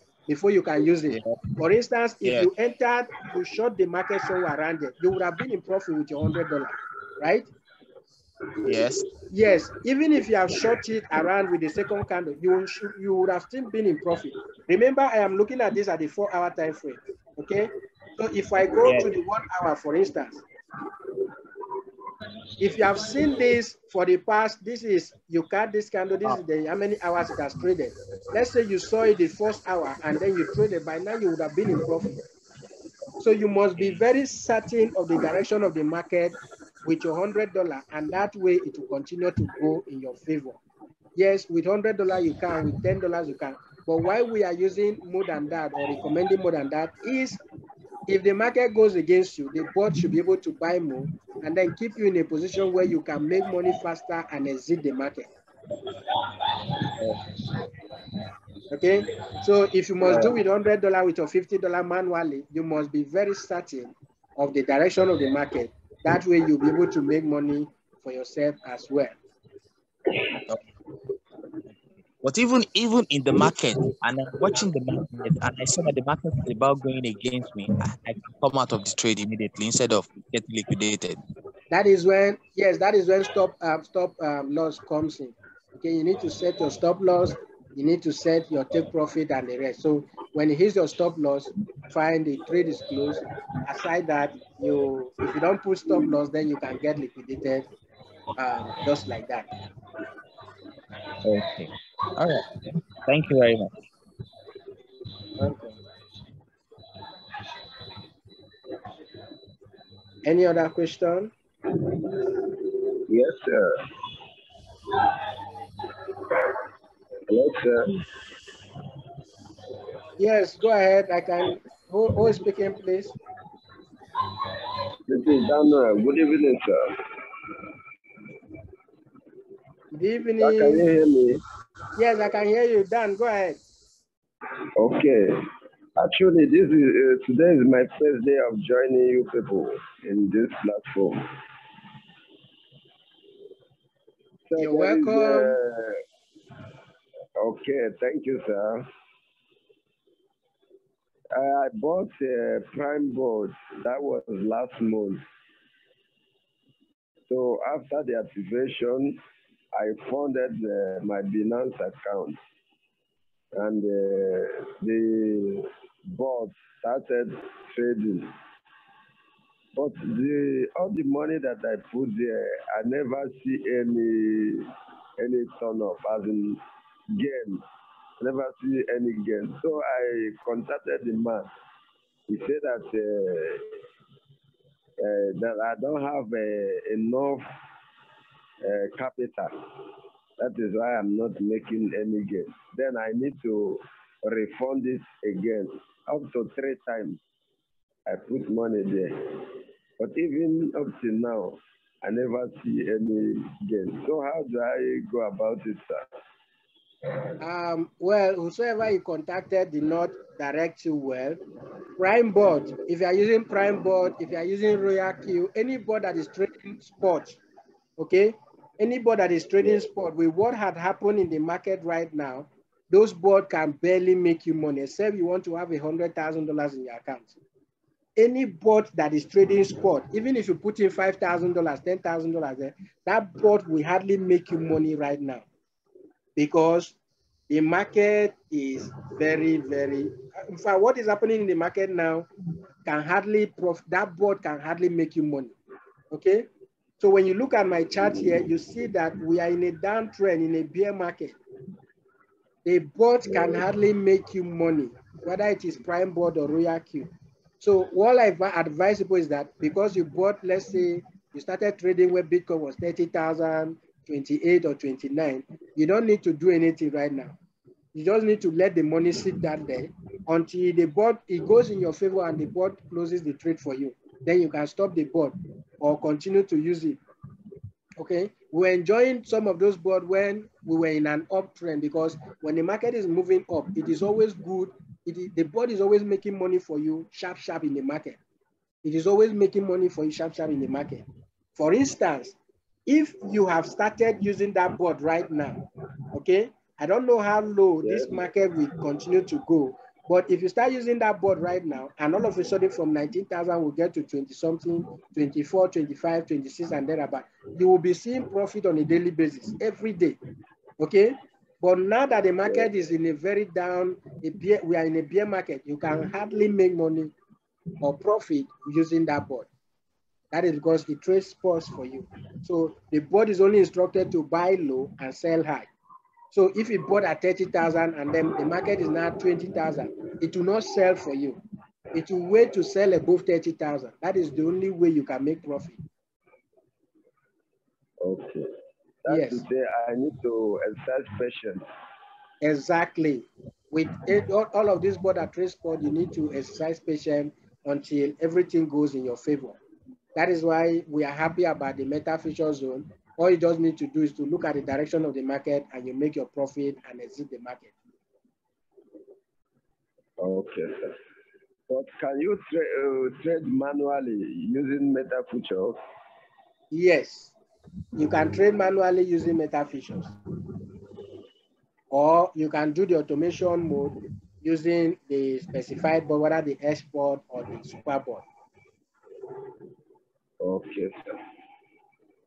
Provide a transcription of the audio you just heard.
before you can use it. Yeah. For instance, if Yeah. you entered, you short the market somewhere around it, you would have been in profit with your hundred dollars, right? Yes. Yes, even if you have short it around with the second candle, you you would have still been in profit. Remember, I am looking at this at the four hour time frame. Okay. So if I go Yeah. to the one hour, for instance, if you have seen this for the past, this is you cut this candle, this is the how many hours it has traded. Let's say you saw it the first hour and then you traded, by now you would have been in profit. So you must be very certain of the direction of the market with your hundred dollar, and that way it will continue to go in your favor. Yes, with hundred dollar you can, with ten dollars you can. But why we are using more than that or recommending more than that is if the market goes against you, the board should be able to buy more and then keep you in a position where you can make money faster and exit the market. Okay, so if you must do with hundred dollar with your fifty dollar manually, you must be very certain of the direction of the market. That way, you'll be able to make money for yourself as well. But even even in the market, and I'm watching the market, and I saw that the market is about going against me, I, I can come out of the trade immediately instead of getting liquidated. That is when, yes, that is when stop um, stop um, loss comes in. Okay, you need to set your stop loss. You need to set your take profit and the rest. So when it hits your stop loss, find the trade is closed. Aside that, you if you don't put stop loss, then you can get liquidated um, just like that. Okay. All right. Thank you very much. Okay. Any other question? Yes, sir. Hello, sir. Yes, go ahead. I can. Who, who is speaking, please? This is Daniel. Good evening, sir. Good Sir, Can you hear me? Yes, I can hear you. Dan, go ahead. Okay. Actually, this is uh, today is my first day of joining you people in this platform. So You're there is, welcome. uh, okay, thank you, sir. I bought a prime board that was last month. So after the activation, I funded uh, my Binance account and uh, the board started trading. But the all the money that I put there, I never see any any turn off as in gain. Never see any gain. So I contacted the man. He said that uh, uh, that I don't have uh, enough uh, capital. That is why I'm not making any gain. Then I need to refund it again up to three times. I put money there. But even up till now, I never see any gain. So how do I go about it, sir? Um, well, whosoever you contacted did not direct you well. Prime board, if you are using Prime board, if you are using Royal Q, any board that is trading spots, okay? Any board that is trading spot with what had happened in the market right now, those board can barely make you money, except you want to have a hundred thousand dollars in your account. Any board that is trading spot, even if you put in five thousand dollars, ten thousand dollars there, that board will hardly make you money right now because the market is very, very, in fact, what is happening in the market now can hardly, prof, that board can hardly make you money, okay? So when you look at my chart here, you see that we are in a downtrend, in a bear market. The board can hardly make you money, whether it is prime board or royal. So what I advise people is that because you bought, let's say, you started trading where Bitcoin was 30,000, 28 or 29, you don't need to do anything right now. You just need to let the money sit down there until the board, it goes in your favor and the board closes the trade for you. Then you can stop the board or continue to use it. Okay, we're enjoying some of those board when we were in an uptrend because when the market is moving up, it is always good. It is, the board is always making money for you sharp, sharp in the market. It is always making money for you sharp, sharp in the market. For instance, if you have started using that board right now, okay, I don't know how low this market will continue to go, But if you start using that board right now, and all of a sudden from 19,000 will get to 20 something, 24, 25, 26, and thereabout, you will be seeing profit on a daily basis every day. Okay. But now that the market is in a very down, a bear, we are in a bear market, you can hardly make money or profit using that board. That is because it trades spots for you. So the board is only instructed to buy low and sell high. So if you bought at 30,000 and then the market is now 20,000, it will not sell for you. It will wait to sell above 30,000. That is the only way you can make profit. Okay. That's Yes. to say I need to exercise patience. Exactly. With it, all, all of this board at trade spot, you need to exercise patience until everything goes in your favor. That is why we are happy about the meta future zone. All you just need to do is to look at the direction of the market and you make your profit and exit the market. Okay, sir. But can you tra- uh, trade manually using meta futures? Yes, you can trade manually using meta futures. Or you can do the automation mode using the specified board, whether the S board or the super board. Okay, sir.